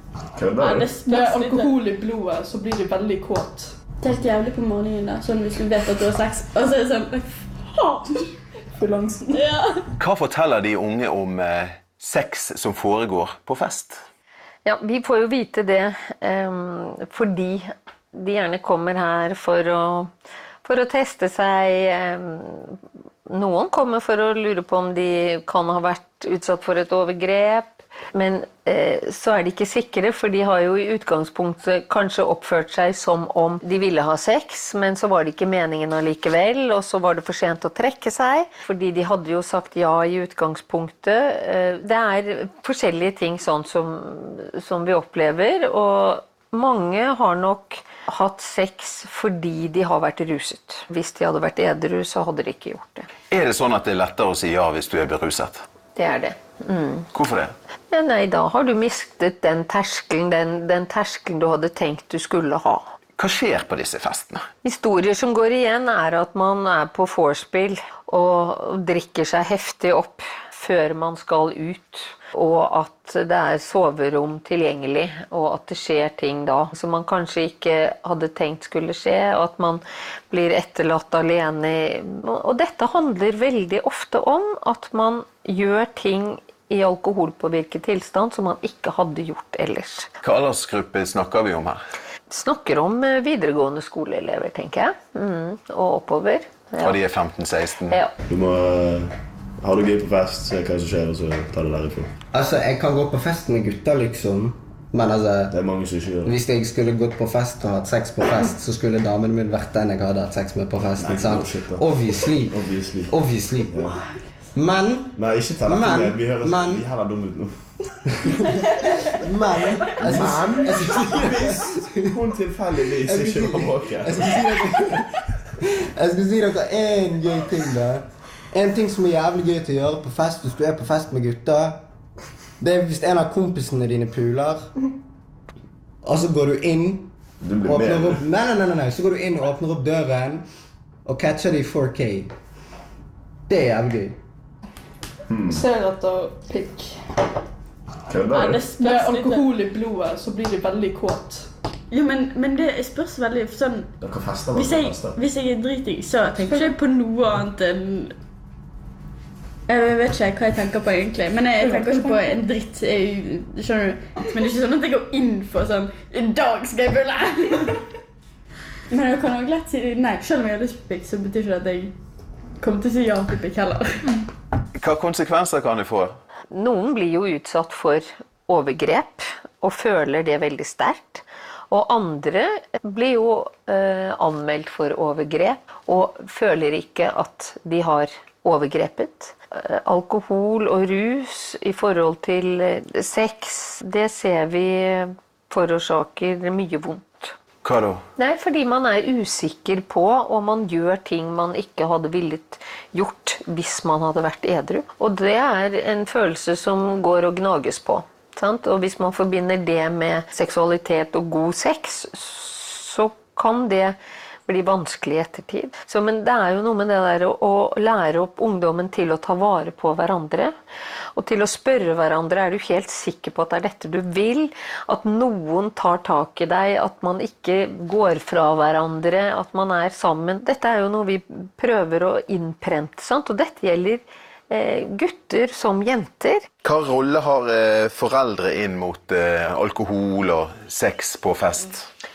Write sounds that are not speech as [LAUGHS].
Kødder du? Med alkohol i blodet så blir du veldig kåt. Det er helt jævlig på morgenen da, sånn hvis du vet at du har sex. Og så er det sånn «Hva Faen! Fulansen. Ja. Hva forteller de unge om eh, sex som foregår på fest? Ja, vi får jo vite det em, fordi de gjerne kommer her for å, for å teste seg. eh, em, noen kommer for å lure på om de kan ha vært utsatt for et overgrep. Men eh, så er de ikke sikre, for de har jo i utgangspunktet kanskje oppført seg som om de ville ha sex, men så var det ikke meningen allikevel, og så var det for sent å trekke seg. Fordi de hadde jo sagt ja i utgangspunktet. Eh, det er forskjellige ting sånn som, som vi opplever, og mange har nok hatt sex fordi de har vært ruset. Hvis de hadde vært edru, så hadde de ikke gjort det. Er det sånn at det er lettere å si ja hvis du er beruset? Det er det. Hvorfor det? Ja, nei, da har du mistet den terskelen, den, den terskelen du hadde tenkt du skulle ha. Hva skjer på disse festene? Historier som går igjen, er at man er på vorspiel og drikker seg heftig opp før man skal ut. Og at det er soverom tilgjengelig, og at det skjer ting da som man kanskje ikke hadde tenkt skulle skje. Og at man blir etterlatt alene. Og dette handler veldig ofte om at man gjør ting i alkoholpåvirket tilstand som man ikke hadde gjort ellers. Hva aldersgruppe snakker vi om her? Snakker om eh, videregående skoleelever, tenker jeg. Mm, og oppover. Fra Ja. de er 15-16? Ja. Du må eh, ha det gøy på fest, se hva som skjer, og så ta det derifra. Altså, jeg kan gå på fest med gutter, liksom. Men altså, Det er mange som ikke gjør det. hvis jeg skulle gått på fest og hatt sex på fest, så skulle damen min vært den jeg hadde hatt sex med på festen. Nei, no sant? shit, da. Obviously. Obviously. Obviously. Men Nei, ikke ta dette Men- med. Vi høres men- vi heller dumme ut [LAUGHS] nå. Men jeg skal, jeg skal, Hun tilfeldigvis ikke var jeg våken. skal si dere Jeg skal si dere én gøy ting, da. En ting som er jævlig gøy til å gjøre på fest hvis du er på fest med gutter, det er hvis en av kompisene dine puler, og så går du inn Du blir åpner med. opp, nei, nei, nei, nei, nei, Så går du inn og åpner opp døren og catcher det i 4K. Det er jævlig gøy. Senatterpikk. Kødder du? Med alkohol i blodet så blir du veldig kåt. Jo, men, men det spørs veldig for sånn Dere fester Hvis dere jeg, fester. hvis jeg er driting, så tenker ikke jeg på noe annet enn jeg vet ikke hva jeg tenker på egentlig, men jeg tenker ikke på en dritt. Jeg, skjønner du? Men det er ikke sånn at jeg går inn for sånn I dag skal jeg bulle! men jeg kan også lett si nei. Selv om jeg har lyst på pikk, så betyr ikke det at jeg kommer til å si ja til pikk heller. Hva konsekvenser kan det få? Noen blir jo utsatt for overgrep og føler det veldig sterkt. Og andre blir jo eh, anmeldt for overgrep og føler ikke at de har overgrepet. Eh, alkohol og rus i forhold til eh, sex, det ser vi forårsaker mye vondt. Hva da? Nei, fordi man er usikker på og man gjør ting man ikke hadde villet gjort hvis man hadde vært edru. Og det er en følelse som går og gnages på. Sant? Og hvis man forbinder det med seksualitet og god sex, så kan det bli vanskelig i ettertid. Så, men det er jo noe med det der å, å lære opp ungdommen til å ta vare på hverandre. Og til å spørre hverandre er du helt sikker på at det er dette du vil. At noen tar tak i deg, at man ikke går fra hverandre, at man er sammen. Dette er jo noe vi prøver å innprente. Sant? Og dette gjelder eh, gutter som jenter. Hva rolle har eh, foreldre inn mot eh, alkohol og sex på fest?